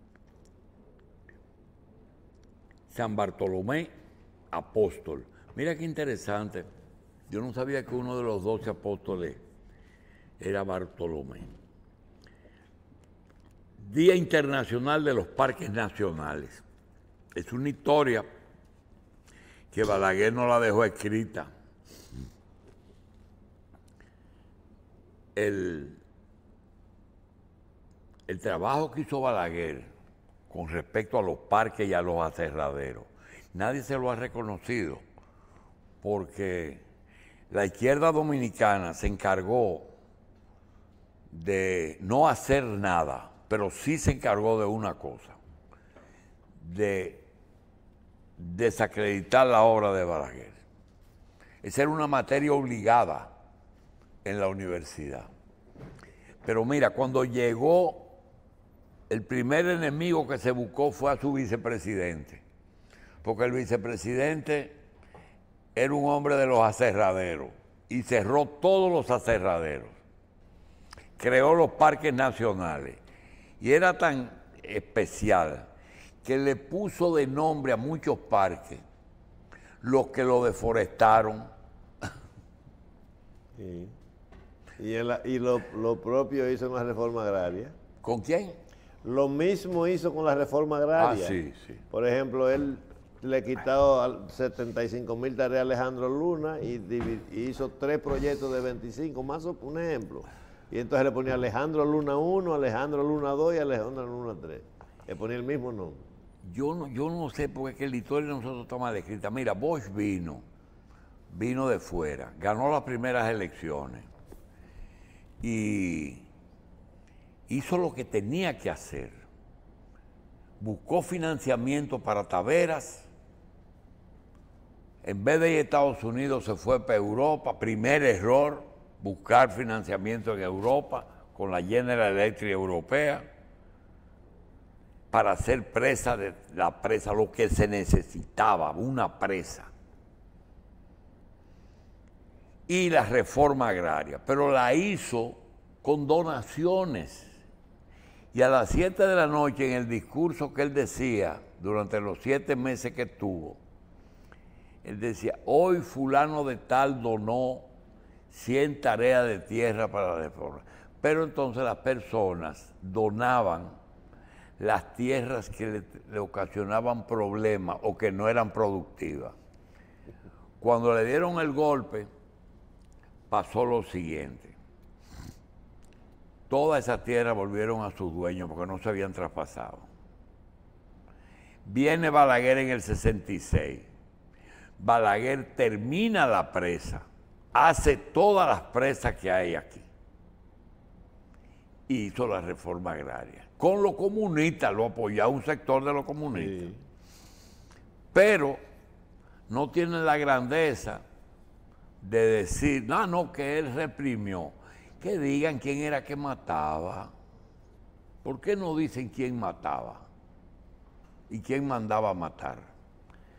San Bartolomé, apóstol. Mira qué interesante. Yo no sabía que uno de los doce apóstoles era Bartolomé. Día Internacional de los Parques Nacionales. Es una historia que Balaguer no la dejó escrita. El, el trabajo que hizo Balaguer con respecto a los parques y a los aserraderos, nadie se lo ha reconocido porque la izquierda dominicana se encargó de no hacer nada, pero sí se encargó de una cosa, de desacreditar la obra de Balaguer. Esa era una materia obligada en la universidad. Pero mira, cuando llegó, el primer enemigo que se buscó fue a su vicepresidente, porque el vicepresidente era un hombre de los aserraderos y cerró todos los aserraderos. Creó los parques nacionales y era tan especial que le puso de nombre a muchos parques los que lo deforestaron. Y, lo, propio hizo con la reforma agraria. ¿Con quién? Lo mismo hizo con la reforma agraria. Ah, sí, sí. Por ejemplo, él le quitó 75 mil tareas a Alejandro Luna y, hizo tres proyectos de 25, más un ejemplo. Y entonces le ponía Alejandro Luna 1, Alejandro Luna 2 y Alejandro Luna 3. Le ponía el mismo nombre. Yo no, yo no sé por qué la historia de nosotros está mal escrita. Mira, Bosch vino, vino de fuera, ganó las primeras elecciones y hizo lo que tenía que hacer. Buscó financiamiento para Taveras. En vez de ir a Estados Unidos se fue para Europa. Primer error, buscar financiamiento en Europa con la General Electric Europea para hacer presa de la presa, lo que se necesitaba, una presa. Y la reforma agraria, pero la hizo con donaciones. Y a las 7 de la noche, en el discurso que él decía, durante los siete meses que estuvo, él decía, hoy fulano de tal donó 100 tareas de tierra para la reforma. Pero entonces las personas donaban las tierras que le, ocasionaban problemas o que no eran productivas. Cuando le dieron el golpe, pasó lo siguiente todas esas tierras volvieron a sus dueños porque no se habían traspasado. Viene Balaguer en el 66. Balaguer termina la presa, hace todas las presas que hay aquí. Y hizo la reforma agraria. Con los comunistas, lo apoyaba un sector de los comunistas. Pero no tiene la grandeza de decir, no, no, que él reprimió que digan quién era que mataba. ¿Por qué no dicen quién mataba? Y quién mandaba matar.